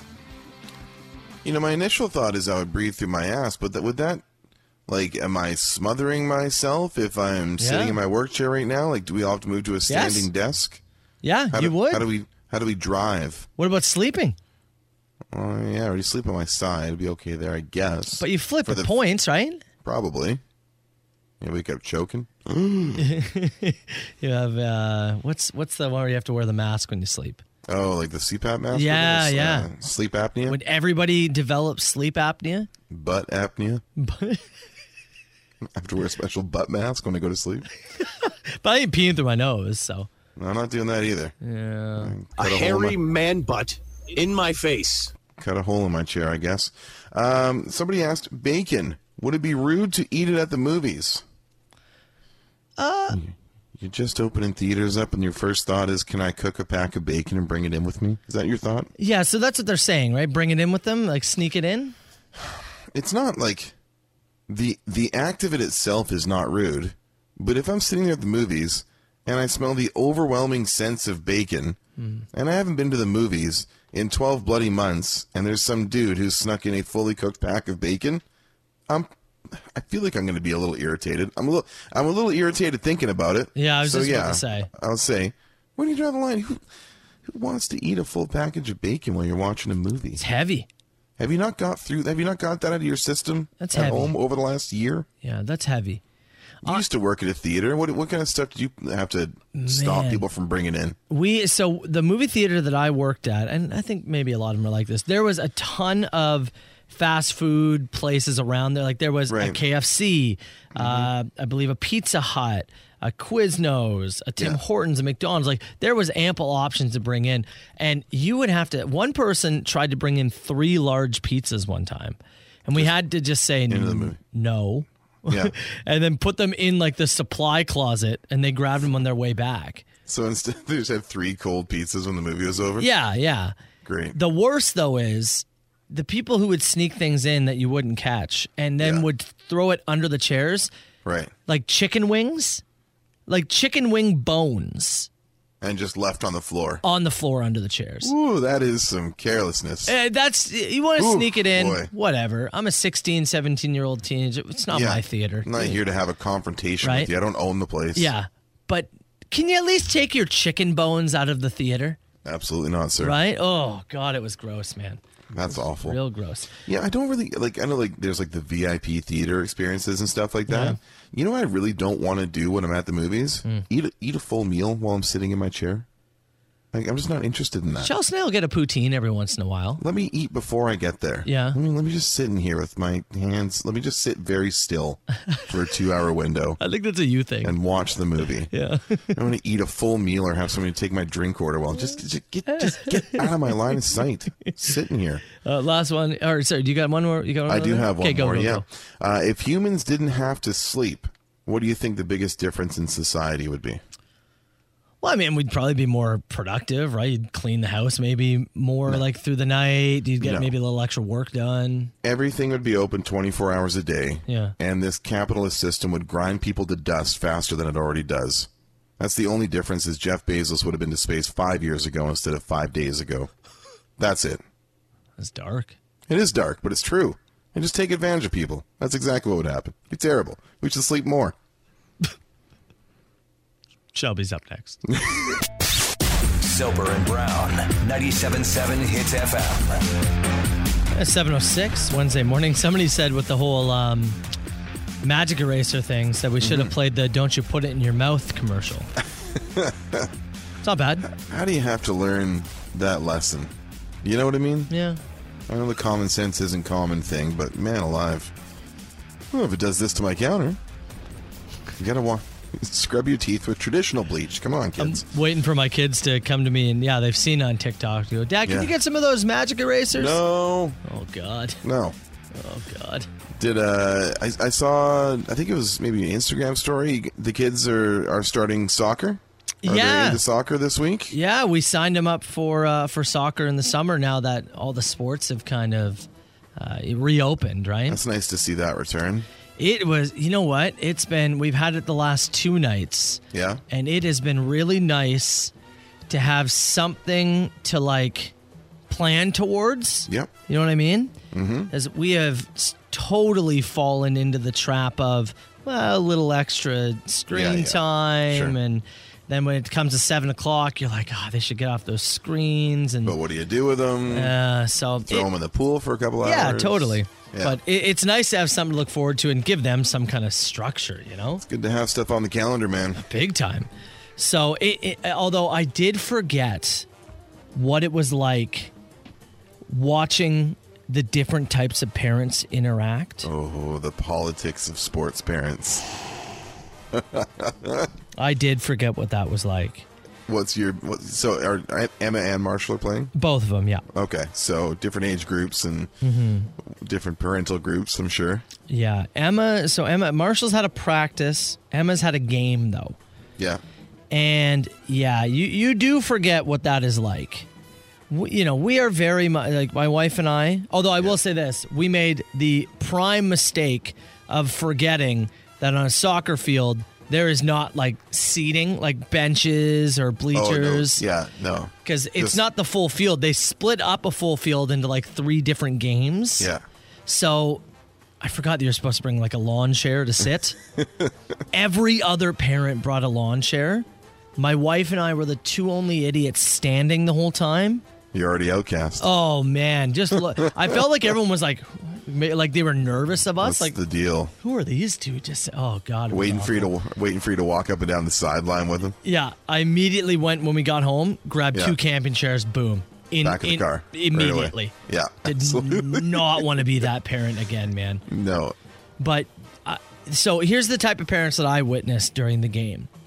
You know, my initial thought is I would breathe through my ass, but that, would that, like, am I smothering myself if I'm sitting Yeah. in my work chair right now? Like, do we all have to move to a standing desk? Yeah, How you do, would. How do we? How do we drive? what about sleeping? Oh yeah, or you sleep on my side, it'd be okay there, I guess. But you flip For the, the- points, right? probably. You wake up choking. You have uh, what's what's the one where you have to wear the mask when you sleep? Oh, like the CPAP mask. Yeah, Or this, yeah. uh, sleep apnea, When everybody develops sleep apnea, butt apnea. but I have to wear a special butt mask when I go to sleep. I ain't peeing through my nose, so No, I'm not doing that either. yeah. A Cut a hole in hairy man butt in my face. cut a hole in my chair, I guess. Um, somebody asked bacon. Would it be rude to eat it at the movies? Uh, you're just opening theaters up, and your first thought is, "Can I cook a pack of bacon and bring it in with me?" Is that your thought? Yeah, so that's what they're saying, right? Bring it in with them, like sneak it in. It's not like the the act of it itself is not rude, but if I'm sitting there at the movies and I smell the overwhelming sense of bacon, Hmm. and I haven't been to the movies in twelve bloody months, and there's some dude who's snuck in a fully cooked pack of bacon, I'm I feel like I'm going to be a little irritated. I'm a little I'm a little irritated thinking about it. Yeah, I was just about to say. I'll say, where do you draw the line? Who who wants to eat a full package of bacon while you're watching a movie? It's heavy. Have you not got through? Have you not got that out of your system That's at heavy. Uh, home over the last year? Yeah, that's heavy. You used to work at a theater. What what kind of stuff did you have to stop Man. people from bringing in? We so the movie theater that I worked at, and I think maybe a lot of them are like this. There was a ton of fast food places around there. Like there was a Right. Mm-hmm. KFC, uh, I believe a Pizza Hut, a Quiznos, a Tim Yeah. Hortons, a McDonald's. Like there was ample options to bring in, and you would have to. One person tried to bring in three large pizzas one time, and we had to just say the movie. no. Yeah. and then put them in like the supply closet, and they grabbed them on their way back. so instead, they just had three cold pizzas when the movie was over. Yeah, yeah. Great. The worst though is the people who would sneak things in that you wouldn't catch and then Yeah. would throw it under the chairs Right. like chicken wings, like chicken wing bones And just left on the floor. on the floor under the chairs. Ooh, that is some carelessness. Eh, that's you want to Ooh, sneak it in, boy. whatever. I'm a 16, 17 year old teenager. It's not my theater. I'm not here to have a confrontation Right. with you. I don't own the place. Yeah. But can you at least take your chicken bones out of the theater? Absolutely not, sir. Right? Oh god, it was gross, man. That's awful. Real gross. Yeah, I don't really like. I know like there's like the VIP theater experiences and stuff like that. You know, what I really don't want to do when I'm at the movies. Hmm. Eat a, eat a full meal while I'm sitting in my chair. Like I'm just not interested in that. Chelsea and I'll get a poutine every once in a while. let me eat before I get there. Yeah. Let me let me just sit in here with my hands. Let me just sit very still for a two hour window I think that's a you thing. and watch the movie. Yeah. I don't want to eat a full meal or have somebody take my drink order while just, just get just get out of my line of sight. Sitting here. Uh, last one. Or sorry, do you got one more? You got one I more do there? have one okay, go, more. go, yeah. go. Uh, if humans didn't have to sleep, what do you think the biggest difference in society would be? Well, I mean, we'd probably be more productive, right? You'd clean the house maybe more like through the night. You'd get No. maybe a little extra work done. Everything would be open 24 hours a day. Yeah. And this capitalist system would grind people to dust faster than it already does. That's the only difference is Jeff Bezos would have been to space five years ago instead of five days ago. That's it. It's dark. It is dark, but it's true. And just take advantage of people. That's exactly what would happen. It'd be terrible. We should sleep more. Shelby's up next. Soper and Brown, 97.7 Hits FM. Uh, 706 Wednesday morning. Somebody said with the whole um, magic eraser thing said we should Mm-hmm. have played the "Don't You Put It in Your Mouth" commercial. it's not bad. How do you have to learn that lesson? You know what I mean? Yeah. I know the common sense isn't common thing, but man alive. Well, if it does this to my counter, you gotta wa Scrub your teeth with traditional bleach. Come on, kids. Waiting for my kids to come to me and yeah, they've seen on TikTok. They go, Dad, can Yeah. you get some of those magic erasers? no, Oh God. no. Oh God. Did uh, I, I saw? I think it was maybe an Instagram story. The kids are are starting soccer. Are they Yeah. into soccer this week. Yeah, we signed him up for uh, for soccer in the summer. Now that all the sports have kind of uh, reopened, right? That's nice to see that return. It was, you know what? It's been we've had it the last two nights, Yeah, and it has been really nice to have something to like plan towards. Yep. You know what I mean? Mm-hmm. As we have s- totally fallen into the trap of well, a little extra screen Yeah, yeah. time Sure. and Then when it comes to seven o'clock, you're like, oh, they should get off those screens and But what do you do with them? uh, so Throw it- them in the pool for a couple hours. yeah, totally. Yeah. But it, it's nice to have something to look forward to and give them some kind of structure, you know, Good to have stuff on the calendar, man. big time. So, it, it, although I did forget what it was like watching the different types of parents interact, Oh, the politics of sports parents. I did forget what that was like. What's your what, so are Emma and Marshall are playing? Both of them, yeah, Okay, so different age groups and Mm-hmm. different parental groups, I'm sure. yeah. Emma, so Emma, Marshall's had a practice. Emma's had a game though. Yeah, And yeah, you you do forget what that is like. We, you know, we are very much like my wife and I. Although I will say this, we made the prime mistake of forgetting that on a soccer field there is not like seating, like benches or Oh, no. bleachers, yeah, no, because it's Just- not the full field. They split up a full field into like three different games. yeah. So I forgot that you're supposed to bring like a lawn chair to sit. Every other parent brought a lawn chair. My wife and I were the two only idiots standing the whole time. You're already outcast. Oh man, just look. I felt like everyone was like, ma- like they were nervous of us. What's Like, the deal? who are these two? Just oh god, it was Waiting for you awful. to waiting for you to walk up and down the sideline with them. Yeah, I immediately went when we got home, grabbed Yeah. two camping chairs, boom, in, Back of the in- car right away. immediately. Yeah, Did absolutely. not want to be that parent again, man. No, But uh, so here's the type of parents that I witnessed during the game.